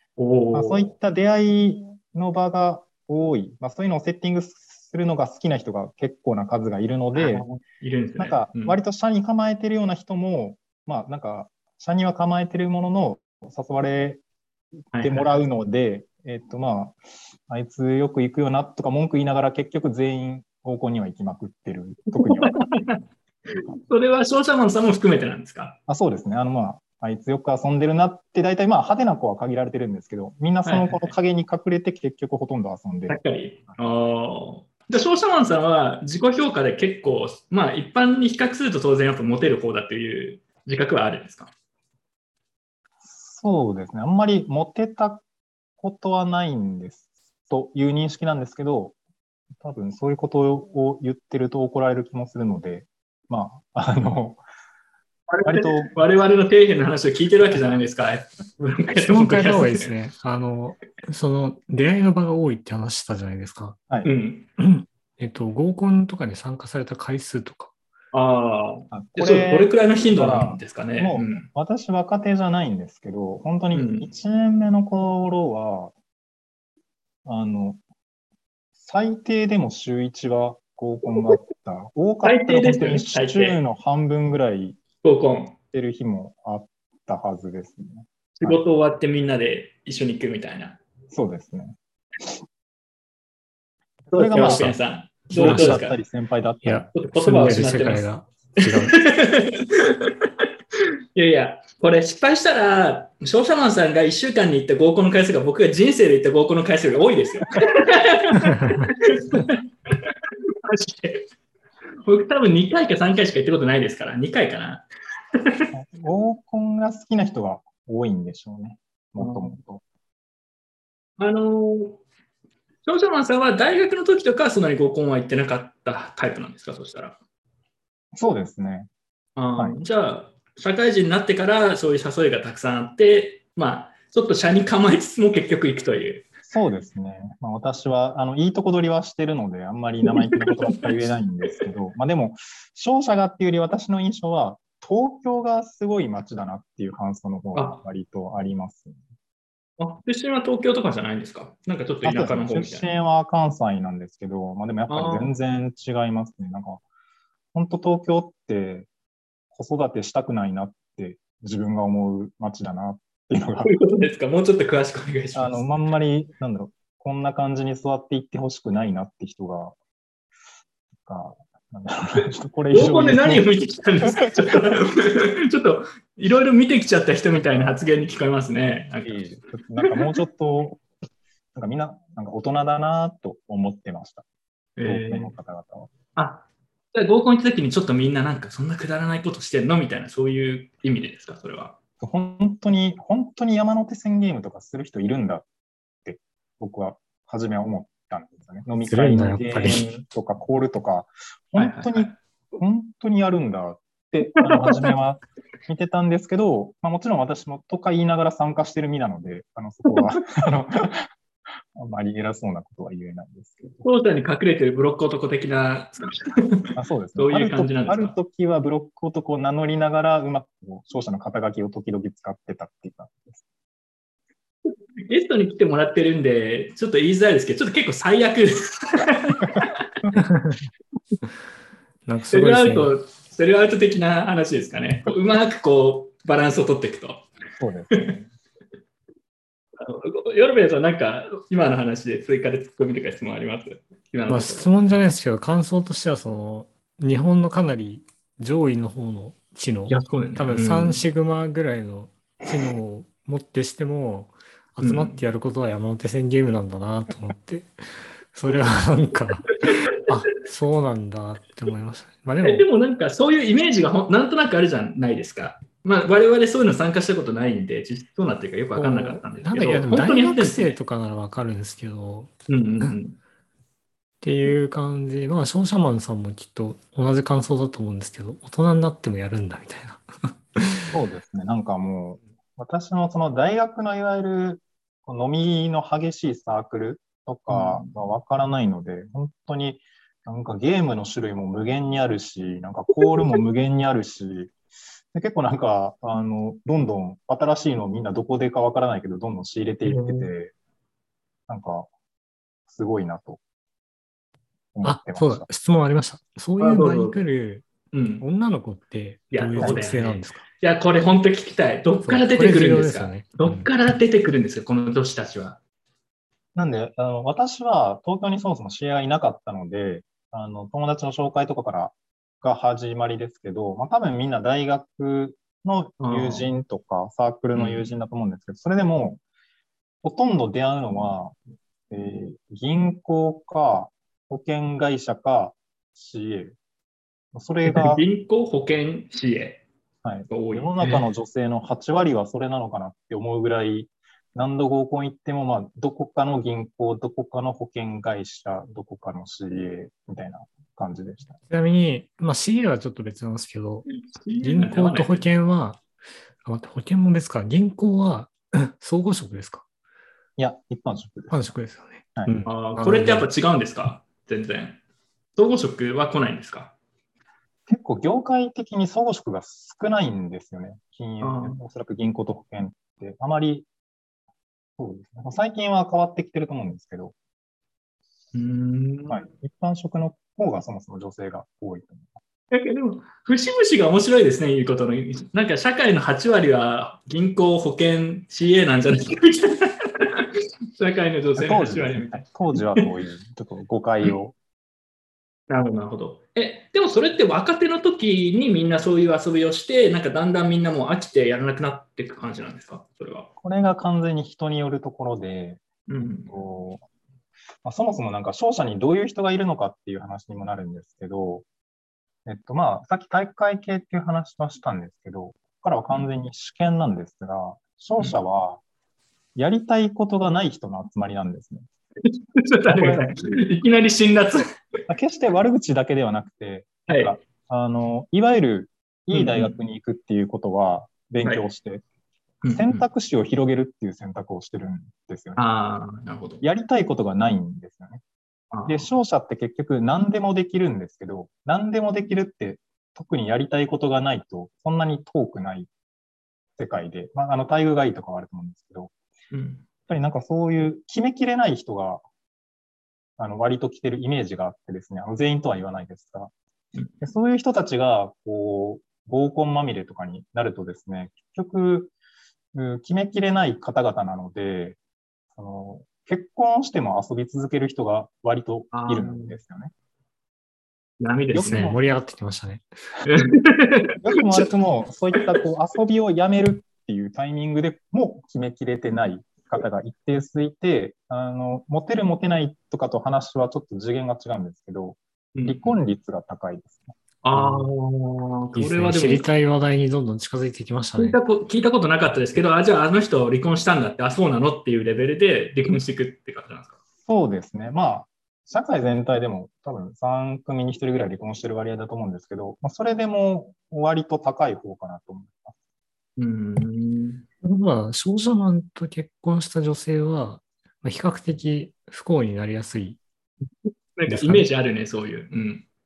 おまあ、そういった出会いの場が多い。まあそういうのをセッティングするのが好きな人が結構な数がいるので、いるんですね。なんかうん割と社に構えてるような人も、まあなんか社には構えてるものの誘われてもらうので、えっとまあ、あいつよく行くよなとか文句言いながら結局全員合コンには行きまくってる。特には。それは商社マンさんも含めてなんですか？あそうですね。あのまあ、あいつよく遊んでるなって大体まあ派手な子は限られてるんですけど、みんなその子の影に隠れて結局ほとんど遊んでる。ばっかり。あーで商社マンさんは自己評価で結構、まあ一般に比較すると当然やっぱモテる方だという自覚はあるんですか？そうですね。あんまりモテたことはないんですという認識なんですけど、多分そういうことを言ってると怒られる気もするので、まあ、あの、割と、我々の底辺の話を聞いてるわけじゃないですか。質問変えた方がいいです。ね。あの、その出会いの場が多いって話したじゃないですか。はい。うん。えっと、合コンとかに参加された回数とか。ああ。あでそうどれくらいの頻度なんですかね。もううん私若手じゃないんですけど、本当にうん1年目の頃は、あの、最低でも週1は合コンがあった。多かったら最低ですよね本当に週の半分ぐらい合コン。してる日もあったはずですね。仕事終わってみんなで一緒に行くみたいな。そうですね。それがまあ、さん。上どうですか？司だったり先輩だったり。言葉を失ってます。違う。いやいや、これ失敗したら、商社マンさんが1週間に行った合コンの回数が僕が人生で行った合コンの回数より多いですよ。マジで。僕多分2回か3回しか行ったことないですから、2回かな。合コンが好きな人が多いんでしょうね。もっともっと。あのー少女マンさんは大学の時とかはそんなに合コンは行ってなかったタイプなんですか、そしたら。そうですね。あはいじゃあ、社会人になってからそういう誘いがたくさんあって、まあ、ちょっと社に構えつつも結局行くという。そうですね。まあ、私は、あの、いいとこ取りはしてるので、あんまり生意気なことばっかり言えないんですけど、まあでも、商社がっていうより私の印象は、東京がすごい街だなっていう感想の方が割とあります、ね。あ出身は東京とかじゃないんですか？なんかちょっと田舎の方みたいな。出身は関西なんですけど、まあでもやっぱり全然違いますね。なんか、本当東京って子育てしたくないなって自分が思う街だなっていうのが どういうことですか？もうちょっと詳しくお願いしあます。の、あんまり、なんだろう、こんな感じに座っていってほしくないなって人が、がなんだろうなちょっとこれ以上 で何を見てきたんですか？ちょっと、ちょっといろいろ見てきちゃった人みたいな発言に聞こえますね。なんかいいなんかもうちょっと、なんかみんな、なんか大人だなと思ってました。東京の方々は。あ、じゃあ合コン行った時にちょっとみんななんかそんなくだらないことしてんの？みたいな、そういう意味でですか、それは。本当に、本当に山手線ゲームとかする人いるんだって、僕は初めは思ったんですよね。飲み会のゲームとかコールとか、はい本当に、本当にやるんだって、あの初めは見てたんですけど、まあ、もちろん私もとか言いながら参加してる身なので、あのそこは あのあんまり偉そうなことは言えないんですけど。当社に隠れてるブロック男的な、あそうですどういう感じなんですか？ある時はブロック男を名乗りながら、うまくこう勝者の肩書きを時々使ってたっていう感じです。ゲストに来てもらってるんで、ちょっと言いづらいですけど、ちょっと結構最悪、なんかすセごいですね。ルアウト、セルアウト的な話ですかね。うまくこう、バランスを取っていくと。そうですね。ヨルベルさん、なんか今の話で追加でツッコミとか質問あります？まあ、質問じゃないですけど、感想としては、その、日本のかなり上位の方の知能。ね。多分うん。3シグマぐらいの知能を持ってしても、集まってやることは山手線ゲームなんだなと思って、それはなんか、あ、そうなんだって思いましたね。まあでも。え、でもなんかそういうイメージがなんとなくあるじゃないですか。まあ、我々そういうの参加したことないんで、実質どうなってるかよくわかんなかったんですけど、なんかいや、大学生とかならわかるんですけど、うんうんうん。っていう感じ、まあ、商社マンさんもきっと同じ感想だと思うんですけど、大人になってもやるんだみたいな。そうですね。なんかもう、私のその大学のいわゆる飲みの激しいサークルとかがわからないので、本当になんかゲームの種類も無限にあるし、なんかコールも無限にあるし、で結構なんか、あの、どんどん新しいのをみんなどこでかわからないけど、どんどん仕入れていってて、なんか、すごいなと思っあて、ました。そうだ。、質問ありました。そういう場に来るうん、い女の子ってどういう属性なんですか？や、これ本当に聞きたい。どっから出てくるんですか？ね。どっから出てくるんですか、この女子たちは。なんで、あの私は東京にそもそも知り合いいなかったので、あの友達の紹介とかからが始まりですけど、まあ、多分みんな大学の友人とかサークルの友人だと思うんですけど、それでもほとんど出会うのは、えー銀行か保険会社か CA。それが、銀行、保険、支援はい。世の中の女性の8割はそれなのかなって思うぐらい、何度合コン行っても、まあ、どこかの銀行、どこかの保険会社、どこかの CA みたいな感じでした。ちなみに、まあ CA はちょっと別なんですけど、銀銀行と保険は、あ待って、保険も別か。銀行は 総合職ですか？いや、一般職です。一般職ですよね。はいうんあーこれってやっぱ違うんですか？全然。総合職は来ないんですか？結構業界的に総合職が少ないんですよね。金融あおそらく銀行と保険って。あまり、そうですね。最近は変わってきてると思うんですけど、うんはい、一般職の方がそもそも女性が多いと思います。だけど、でも節々が面白いですね、いうことの。なんか社会の8割は銀行、保険、CA なんじゃないかみたいな。社会の女性の8当時割みたいな。当時はそういう、ちょっと誤解を。なるほど、なるほど。え、でもそれって若手の時にみんなそういう遊びをして、なんかだんだんみんなもう飽きてやらなくなっていく感じなんですか？それは。これが完全に人によるところで、うん。まあ、そもそもなんか勝者にどういう人がいるのかっていう話にもなるんですけど、えっとまあ、さっき体育会系っていう話はしたんですけど、ここからは完全に試験なんですが、勝者はやりたいことがない人の集まりなんですね。ちょっと待ってください。いきなり辛辣。決して悪口だけではなくて、はい。あの、いわゆるいい大学に行くっていうことは勉強して、選択肢を広げるっていう選択をしてるんですよね。ああ、なるほど。やりたいことがないんですよね。で、勝者って結局何でもできるんですけど、何でもできるって特にやりたいことがないと、そんなに遠くない世界で、まあ、あの、待遇がいいとかはあると思うんですけど、うんぱりなんかそういう決めきれない人が、あの、割と来てるイメージがあってですね、あの全員とは言わないですがうん、でそういう人たちが、こう、合コンまみれとかになるとですね、結局、うん決めきれない方々なので、その結婚しても遊び続ける人が割といるんですよね。波ですね。盛り上がってきましたね。よくも悪くも、そういったこう遊びをやめるっていうタイミングでも決めきれてない方が一定数いて、あの、モテるモテないとかと話はちょっと次元が違うんですけど、離婚率が高いですね。ああ。これはでも知りたい話題にどんどん近づいてきましたね聞い。たこ聞いたことなかったですけど、あ、じゃああの人離婚したんだって、あ、そうなのっていうレベルで離婚していくって感じなんですか？そうですね。まあ、社会全体でも多分3組に1人ぐらい離婚してる割合だと思うんですけど、まあ、それでも割と高い方かなと思います。うん。まあ、商社マンと結婚した女性は、まあ、比較的不幸になりやすい。なんかイメージあるね、そういう。うん。